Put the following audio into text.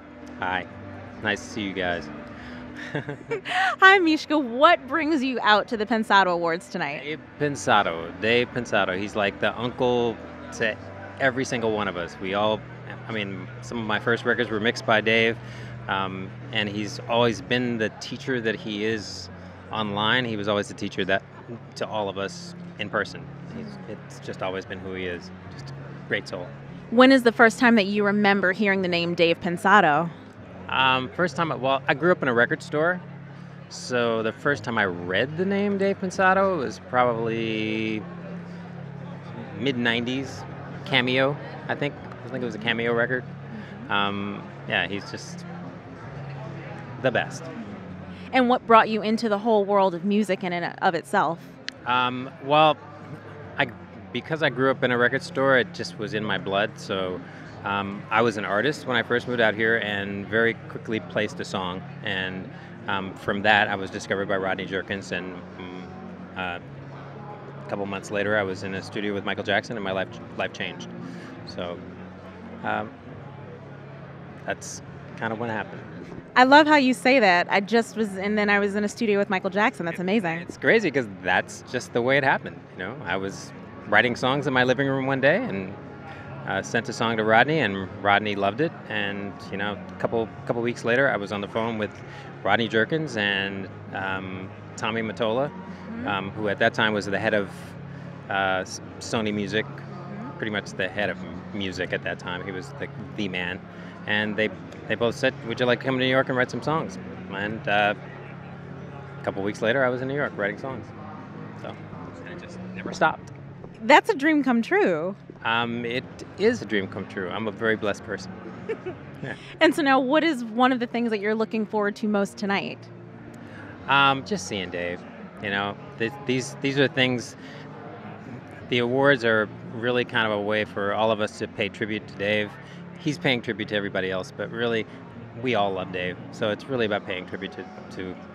Hi, nice to see you guys. Hi, Mischke. What brings you out to the Pensado Awards tonight? Dave Pensado, Dave Pensado. He's like the uncle to every single one of us. We all, I mean, some of my first records were mixed by Dave, um, and he's always been the teacher that he is online. He was always the teacher that to all of us in person. He's, it's just always been who he is. Just a great soul. When is the first time that you remember hearing the name Dave Pensado? Um, first time, I- well, I grew up in a record store, so the first time I read the name Dave Pensado was probably mid '90s. Cameo, I think. I think it was a Cameo record. Um, yeah, he's just the best. And what brought you into the whole world of music in and of itself? Um, well, I because I grew up in a record store, it just was in my blood. So um, I was an artist when I first moved out here, and very quickly placed a song. And um, from that, I was discovered by Rodney Jerkins, and mm, uh, a couple months later, I was in a studio with Michael Jackson, and my life life changed. So um, that's kind of what happened. I love how you say that. I just was, and then I was in a studio with Michael Jackson. That's amazing. It's crazy because that's just the way it happened. You know, I was writing songs in my living room one day and uh, sent a song to Rodney, and Rodney loved it. And you know, a couple couple weeks later, I was on the phone with Rodney Jerkins and um, Tommy Mottola, um, who at that time was the head of uh, Sony Music, pretty much the head of music at that time. He was the, the man, and they they both said, "Would you like to come to New York and write some songs?" And uh, a couple weeks later, I was in New York writing songs. So and it just never stopped. That's a dream come true. Um, it is a dream come true. I'm a very blessed person. yeah. And so now, what is one of the things that you're looking forward to most tonight? Um, just seeing Dave. You know, th- these these are things. The awards are really kind of a way for all of us to pay tribute to Dave. He's paying tribute to everybody else, but really, we all love Dave. So it's really about paying tribute to, to